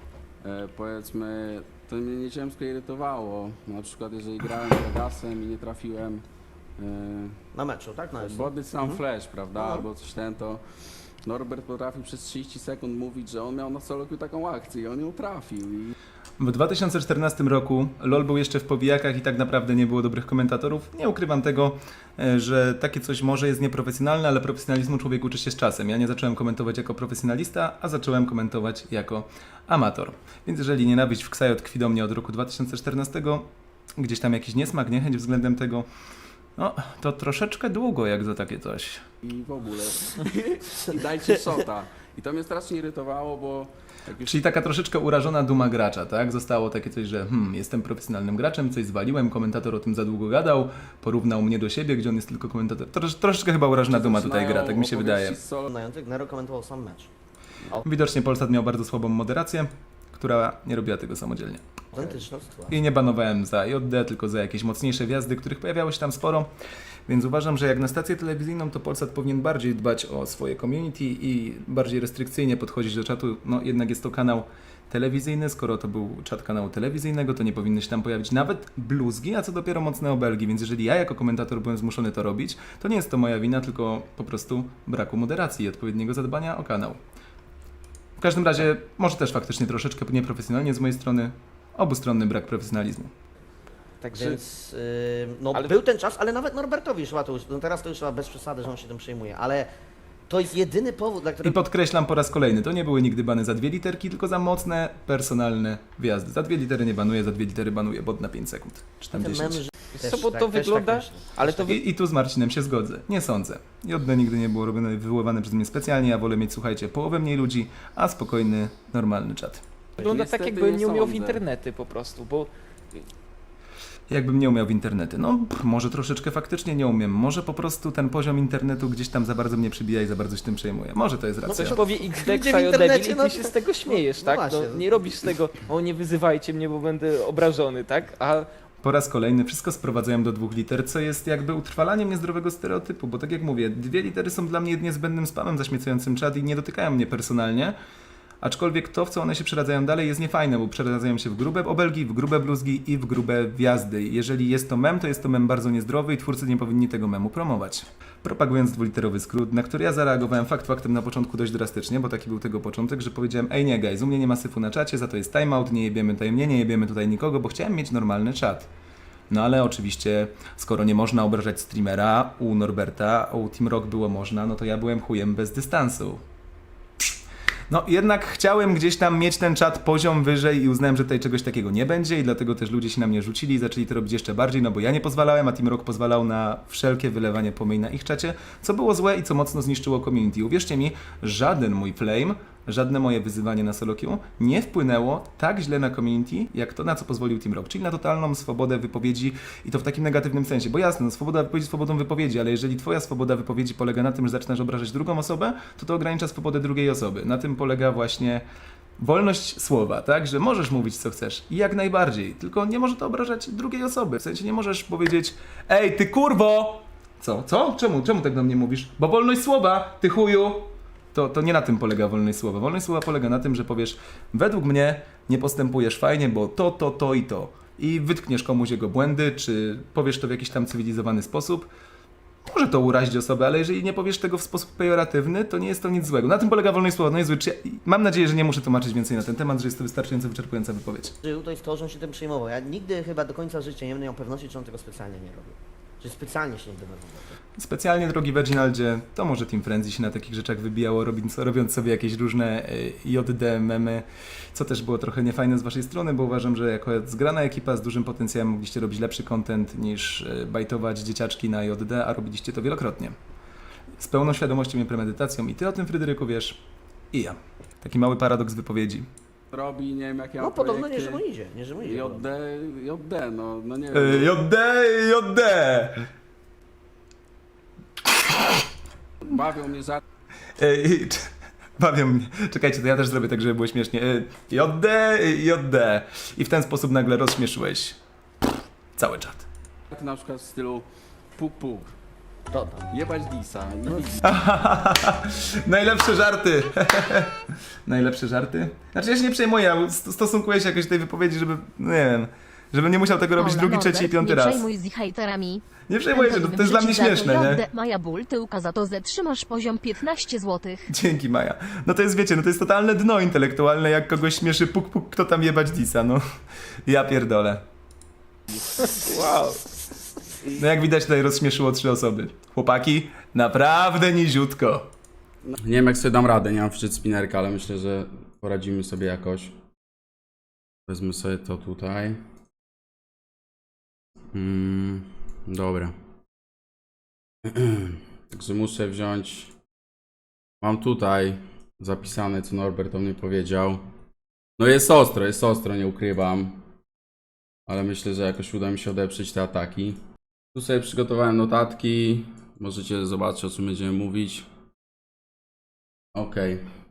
e, powiedzmy to mnie nieziemsko irytowało. Na przykład jeżeli grałem Vegasem i nie trafiłem e, Na meczu, tak? Na Body Sound Mhm. Flash, prawda? No. Albo coś ten, to Norbert potrafił przez 30 sekund mówić, że on miał na solo queue taką akcję i on ją trafił. I W 2014 roku LoL był jeszcze w powijakach i tak naprawdę nie było dobrych komentatorów. Nie ukrywam tego, e, że takie coś może jest nieprofesjonalne, ale profesjonalizmu człowiek uczy się z czasem. Ja nie zacząłem komentować jako profesjonalista, a zacząłem komentować jako amator. Więc jeżeli nienawiść w Ksajo tkwi do mnie od roku 2014, gdzieś tam jakiś niesmak, niechęć względem tego, no to troszeczkę długo jak za takie coś. i w ogóle. I dajcie shota. I to mnie strasznie irytowało, bo już Czyli taka troszeczkę urażona duma gracza, tak? Zostało takie coś, że hmm, jestem profesjonalnym graczem, coś zwaliłem, komentator o tym za długo gadał, porównał mnie do siebie, gdzie on jest tylko komentator. Trosz, troszeczkę chyba urażona duma tutaj gra, tak mi się wydaje. Solo, Nero komentował sam mecz. Widocznie Polsat miał bardzo słabą moderację, która nie robiła tego samodzielnie. I nie banowałem za JD, tylko za jakieś mocniejsze wjazdy, których pojawiało się tam sporo. Więc uważam, że jak na stację telewizyjną, to Polsat powinien bardziej dbać o swoje community i bardziej restrykcyjnie podchodzić do czatu. No jednak jest to kanał telewizyjny, skoro to był czat kanału telewizyjnego, to nie powinny się tam pojawić nawet bluzgi, a co dopiero mocne obelgi. Więc jeżeli ja jako komentator byłem zmuszony to robić, to nie jest to moja wina, tylko po prostu braku moderacji i odpowiedniego zadbania o kanał. W każdym razie, może też faktycznie troszeczkę nieprofesjonalnie z mojej strony, obustronny brak profesjonalizmu. Także Więc yy, no, Ale- był ten czas, ale nawet Norbertowi już chyba to już, no teraz to już chyba bez przesady, że on się tym przejmuje, ale to jest jedyny powód, dla I którego podkreślam po raz kolejny, to nie były nigdy bany za dwie literki, tylko za mocne, personalne wjazdy. Za dwie litery nie banuję, za dwie litery banuję, bod na 5 sekund. Czy tam ten 10. mem, że Wiesz co, bo to też wygląda- myślę. ale to wy... I, I tu z Marcinem się zgodzę. Nie sądzę. JD nigdy nie było robione, wywoływane przez mnie specjalnie. Ja wolę mieć, słuchajcie, połowę mniej ludzi, a spokojny, normalny czat. Wygląda tak, jakby nie nie umiał w sądzę. internety po prostu, bo Jakbym nie umiał w internety. No, pff, może troszeczkę faktycznie nie umiem. Może po prostu ten poziom internetu gdzieś tam za bardzo mnie przybija i za bardzo się tym przejmuję. Może to jest racja. ktoś powie Ludzie XD, w Ksajo internecie, debil i no ty to- się z tego śmiejesz, no tak? właśnie. No, nie robisz z tego, o nie wyzywajcie mnie, bo będę obrażony, tak? A Po raz kolejny wszystko sprowadzają do dwóch liter, co jest jakby utrwalaniem niezdrowego stereotypu, bo tak jak mówię, dwie litery są dla mnie niezbędnym spamem zaśmiecającym czat i nie dotykają mnie personalnie. Aczkolwiek to, w co one się przeradzają dalej, jest niefajne, bo przeradzają się w grube obelgi, w grube bluzgi i w grube wjazdy. Jeżeli jest to mem, to jest to mem bardzo niezdrowy i twórcy nie powinni tego memu promować. Propagując dwuliterowy skrót, na który ja zareagowałem fakt faktem na początku dość drastycznie, bo taki był tego początek, że powiedziałem, ej nie guys, u mnie nie ma syfu na czacie, za to jest timeout, nie jebiemy tajemnie, nie jebiemy tutaj nikogo, bo chciałem mieć normalny czat. No ale oczywiście, skoro nie można obrażać streamera, u Norberta, u Team Rock było można, no to ja byłem chujem bez dystansu. No jednak chciałem gdzieś tam mieć ten czat poziom wyżej i uznałem, że tutaj czegoś takiego nie będzie i dlatego też ludzie się na mnie rzucili i zaczęli to robić jeszcze bardziej, no bo ja nie pozwalałem, a Team Rock pozwalał na wszelkie wylewanie pomyj na ich czacie, co było złe i co mocno zniszczyło community. Uwierzcie mi, żaden mój flame, żadne moje wyzywanie na solo queue nie wpłynęło tak źle na community, jak to, na co pozwolił Team Rock, czyli na totalną swobodę wypowiedzi i to w takim negatywnym sensie, bo jasne, no, swoboda wypowiedzi swobodą wypowiedzi, ale jeżeli twoja swoboda wypowiedzi polega na tym, że zaczynasz obrażać drugą osobę, to to ogranicza swobodę drugiej osoby. Na tym polega właśnie wolność słowa, tak? Że możesz mówić co chcesz i jak najbardziej, tylko nie może to obrażać drugiej osoby. W sensie nie możesz powiedzieć, ej, ty kurwo! Co? Co? Czemu? Czemu tak do mnie mówisz? Bo wolność słowa, ty chuju! To, to nie na tym polega wolność słowa. Wolność słowa polega na tym, że powiesz, według mnie nie postępujesz fajnie, bo to, to, to i to. I wytkniesz komuś jego błędy, czy powiesz to w jakiś tam cywilizowany sposób. Może to urazić osobę, ale jeżeli nie powiesz tego w sposób pejoratywny, to nie jest to nic złego. Na tym polega wolność słowa. No czy ja, mam nadzieję, że nie muszę tłumaczyć więcej na ten temat, że jest to wystarczająco wyczerpująca wypowiedź. żył, to jest to, że on się tym przejmował. Ja nigdy chyba do końca życia nie będę miał pewności, czy on tego specjalnie nie robił. Czy specjalnie się nie denerwował. Specjalnie, drogi Virginaldzie, to może Team Frenzy się na takich rzeczach wybijało, robiąc, sobie jakieś różne y, JD memy, co też było trochę niefajne z waszej strony, bo uważam, że jako zgrana ekipa z dużym potencjałem mogliście robić lepszy content niż y, bajtować dzieciaczki na JD, a robiliście to wielokrotnie. Z pełną świadomością i premedytacją i ty o tym, Fryderyku, wiesz, i ja. Taki mały paradoks wypowiedzi. Robi, nie wiem jakie No ma podobno nie, że mu idzie, nie, że mu idzie. JD, JD, no, no nie Y, wiem. JD, JD! Bawią mnie żart. Ej, c- Bawią mnie. Czekajcie, to ja też zrobię tak, żeby było śmiesznie. Ej, JD, JD. I w ten sposób nagle rozśmieszyłeś cały czat. na przykład w stylu puk puk. Kto tam? Jebać Disa. No, Najlepsze żarty. Najlepsze żarty? Znaczy ja się nie przejmuję, st- stosunkuję się jakoś do tej wypowiedzi, żeby, no nie wiem, żebym nie musiał tego robić Ola, drugi, trzeci i piąty nie raz. przejmuj z hejterami. Nie przejmuję się, to, to jest dla mnie śmieszne, nie? Maja ból, tyłka za to zetrzymasz poziom 15 zł. Dzięki Maja. No to jest, wiecie, no to jest totalne dno intelektualne, jak kogoś śmieszy puk puk, kto tam jebać disa, no. Ja pierdolę. Wow. No jak widać tutaj rozśmieszyło trzy osoby. Chłopaki, naprawdę niziutko. Nie wiem jak sobie dam radę, nie mam wczyt spinnerka, ale myślę, że poradzimy sobie jakoś. Wezmę sobie to tutaj. Mm, dobra. Także muszę wziąć. Mam tutaj zapisane, co Norbert o mnie powiedział. No jest ostro, jest ostro, nie ukrywam. Ale myślę, że jakoś uda mi się odeprzeć te ataki. Tu sobie przygotowałem notatki. Możecie zobaczyć, o czym będziemy mówić. Okej.